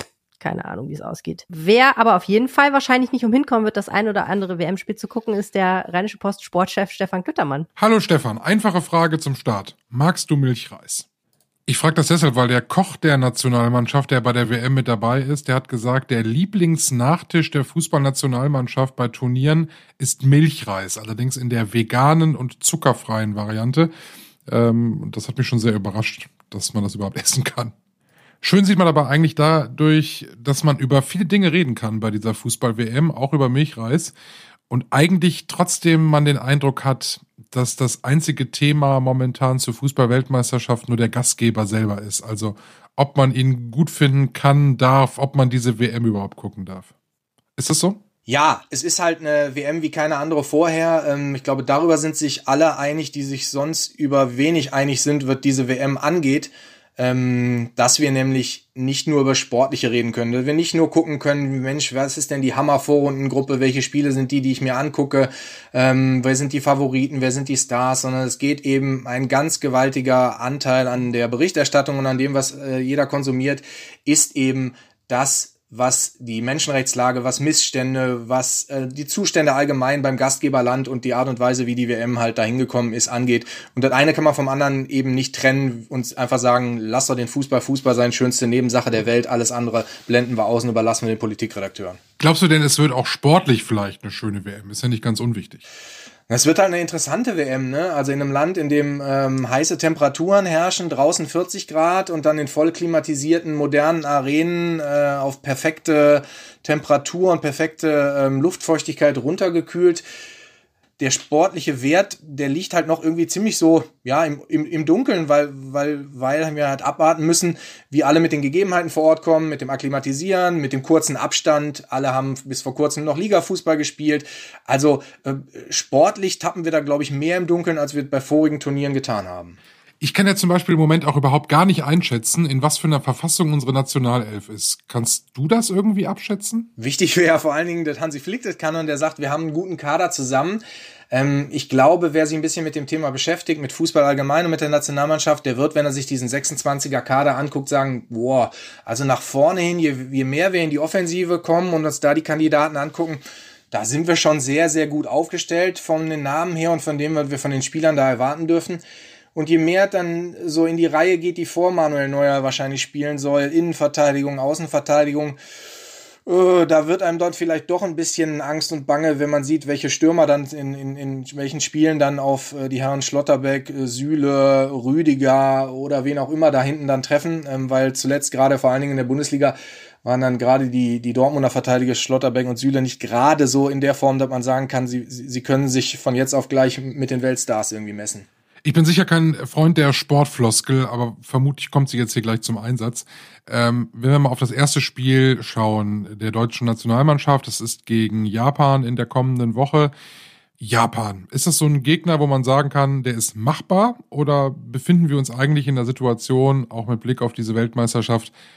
Keine Ahnung, wie es ausgeht. Wer aber auf jeden Fall wahrscheinlich nicht umhinkommen wird, das ein oder andere WM-Spiel zu gucken, ist der Rheinische Post Sportchef Stefan Klüttermann. Hallo Stefan, einfache Frage zum Start. Magst du Milchreis? Ich frage das deshalb, weil der Koch der Nationalmannschaft, der bei der WM mit dabei ist, der hat gesagt, der Lieblingsnachtisch der Fußballnationalmannschaft bei Turnieren ist Milchreis, allerdings in der veganen und zuckerfreien Variante. Ähm, das hat mich schon sehr überrascht, dass man das überhaupt essen kann. Schön sieht man aber eigentlich dadurch, dass man über viele Dinge reden kann bei dieser Fußball-WM, auch über Milchreis. Und eigentlich trotzdem man den Eindruck hat, dass das einzige Thema momentan zur Fußball-Weltmeisterschaft nur der Gastgeber selber ist. Also ob man ihn gut finden kann, darf, ob man diese WM überhaupt gucken darf. Ist das so? Ja, es ist halt eine WM wie keine andere vorher. Ähm, ich glaube, darüber sind sich alle einig, die sich sonst über wenig einig sind, wird diese WM angeht ähm, dass wir nämlich nicht nur über Sportliche reden können, dass wir nicht nur gucken können, Mensch, was ist denn die Hammer-Vorrundengruppe, welche Spiele sind die, die ich mir angucke, ähm, wer sind die Favoriten, wer sind die Stars, sondern es geht eben ein ganz gewaltiger Anteil an der Berichterstattung und an dem, was äh, jeder konsumiert, ist eben das was die Menschenrechtslage, was Missstände, was äh, die Zustände allgemein beim Gastgeberland und die Art und Weise, wie die WM halt dahin gekommen ist, angeht. Und das eine kann man vom anderen eben nicht trennen und einfach sagen, lass doch den Fußball Fußball sein, schönste Nebensache der Welt, alles andere blenden wir aus und überlassen wir den Politikredakteuren. Glaubst du denn, es wird auch sportlich vielleicht eine schöne WM? Ist ja nicht ganz unwichtig. Es wird halt eine interessante WM, ne? Also in einem Land, in dem ähm, heiße Temperaturen herrschen, draußen 40 Grad und dann in voll klimatisierten, modernen Arenen äh, auf perfekte Temperatur und perfekte ähm, Luftfeuchtigkeit runtergekühlt der sportliche Wert, der liegt halt noch irgendwie ziemlich so, ja, im, im, im Dunkeln, weil, weil, weil wir halt abwarten müssen, wie alle mit den Gegebenheiten vor Ort kommen, mit dem Akklimatisieren, mit dem kurzen Abstand. Alle haben bis vor kurzem noch Liga-Fußball gespielt. Also äh, sportlich tappen wir da, glaube ich, mehr im Dunkeln, als wir bei vorigen Turnieren getan haben. Ich kann ja zum Beispiel im Moment auch überhaupt gar nicht einschätzen, in was für einer Verfassung unsere Nationalelf ist. Kannst du das irgendwie abschätzen? Wichtig wäre ja vor allen Dingen, dass Hansi Flick das kann und der sagt, wir haben einen guten Kader zusammen. Ähm, ich glaube, wer sich ein bisschen mit dem Thema beschäftigt, mit Fußball allgemein und mit der Nationalmannschaft, der wird, wenn er sich diesen 26er Kader anguckt, sagen, boah, also nach vorne hin, je, je mehr wir in die Offensive kommen und uns da die Kandidaten angucken, da sind wir schon sehr, sehr gut aufgestellt von den Namen her und von dem, was wir von den Spielern da erwarten dürfen. Und je mehr dann so in die Reihe geht, die vor Manuel Neuer wahrscheinlich spielen soll, Innenverteidigung, Außenverteidigung, äh, da wird einem dort vielleicht doch ein bisschen Angst und Bange, wenn man sieht, welche Stürmer dann in, in, in welchen Spielen dann auf äh, die Herren Schlotterbeck, äh, Süle, Rüdiger oder wen auch immer da hinten dann treffen, ähm, weil zuletzt gerade vor allen Dingen in der Bundesliga waren dann gerade die, die Dortmunder Verteidiger Schlotterbeck und Süle nicht gerade so in der Form, dass man sagen kann, sie, sie können sich von jetzt auf gleich mit den Weltstars irgendwie messen. Ich bin sicher kein Freund der Sportfloskel, aber vermutlich kommt sie jetzt hier gleich zum Einsatz. Ähm, wenn wir mal auf das erste Spiel schauen der deutschen Nationalmannschaft, das ist gegen Japan in der kommenden Woche. Japan, ist das so ein Gegner, wo man sagen kann, der ist machbar? Oder befinden wir uns eigentlich in der Situation, auch mit Blick auf diese Weltmeisterschaft,